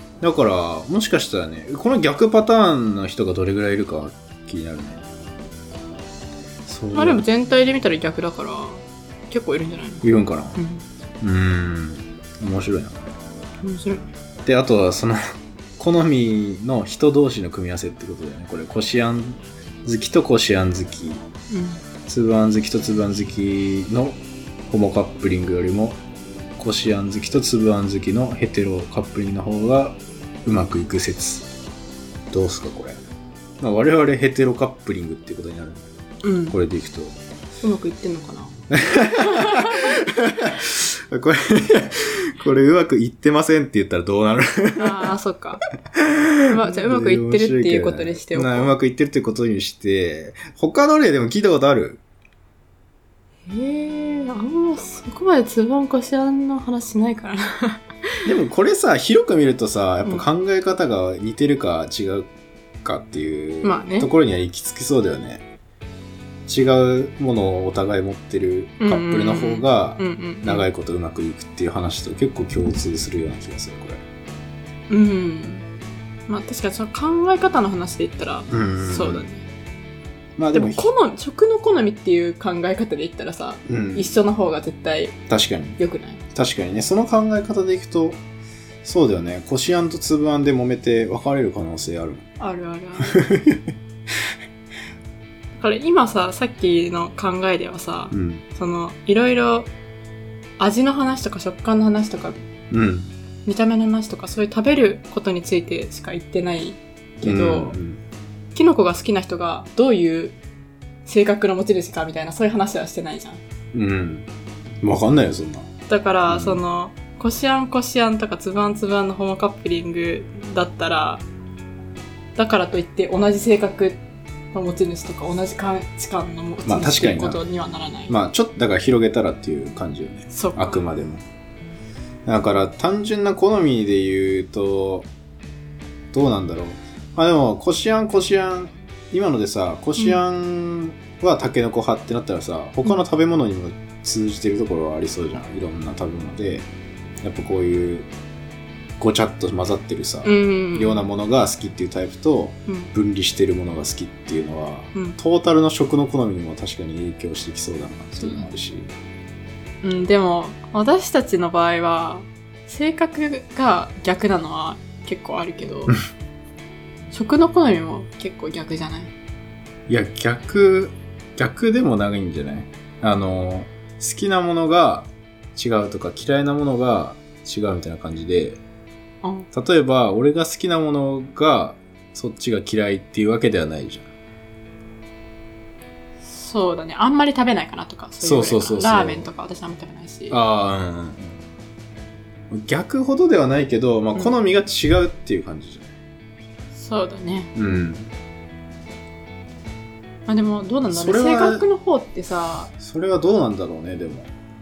だからもしかしたらねこの逆パターンの人がどれぐらいいるか気になるねそうまあでも全体で見たら逆だから結構いるんじゃないのいるんかなううーん面白いなん面白いであとはその 好みの人同士の組み合わせってことだよねこれこしあん好きとこしあん好きつぶあん好きとつぶあん好きのホモカップリングよりもこしあん好きとつぶあん好きのヘテロカップリングの方がうまくいく説どうすかこれ、まあ、我々ヘテロカップリングっていうことになるうん、うん、これでいくとうまくいってんのか なこれ これうまくいってませんって言ったらどうなるああ、そっか。まあ、じゃあうまくいってるっていうことにしておこう。なうまくいってるってことにして他の例でも聞いたことあるえー、あんまそこまでつばんこしあんの話しないからな。でもこれさ広く見るとさやっぱ考え方が似てるか違うかっていう、うんまあねところには行き着きそうだよね違うものをお互い持ってるカップルの方がうんうん。長い。いことうまくいくっていう話と結構共通するような気がするこれうん。まあ、確かにその考え方の話で言ったら、そうだね。まあででも、も好み、食の好みっていう考え方で言ったらさ、うん一緒の方が絶対確かに良くない確かにねその考え方でいくとそうだよねこしあんとつぶあんで揉めて別れる可能性あるもんあるあるある。 だから今さ、さっきの考えではさ、うんその、いろいろ味の話とか食感の話とかうん見た目の話とかそういう食べることについてしか言ってないけど、うんキノコが好きな人がどういう性格の持ち主かみたいなそういう話はしてないじゃんうん、わかんないよそんなだから、うんそのこしあんこしあんとかつばんつばんのホモカップリングだったらだからといって同じ性格の持ち主とか同じ価値観の持ちまあ主とい確かにうなことにはならない、まあちょっとだから広げたらっていう感じよねそうかあくまでもだから単純な好みで言うとどうなんだろうまあでもこしあんこしあん今のでさこしあんはたけのこ派ってなったらさ他の食べ物にも通じてるところはありそうじゃんいろんな食べ物でやっぱこういうごちゃっと混ざってるさ、うんようなものが好きっていうタイプとうん分離してるものが好きっていうのはうんトータルの食の好みにも確かに影響してきそうだなっていうのもあるし、うん、でも私たちの場合は性格が逆なのは結構あるけ ど食の好みも結構逆じゃないいや逆逆でもないんじゃないあの好きなものが違うとか嫌いなものが違うみたいな感じでうん例えば俺が好きなものがそっちが嫌いっていうわけではないじゃんそうだねあんまり食べないかなとかいぐらいかなそうそうそうそうラーメンとか私あんま食べないしああうんうんうん逆ほどではないけど、まあ、うん好みが違うっていう感じじそうだねゃん、うん、まあでもどうなんだろうそれね性は格の方ってさそれはどうなんだろうねでも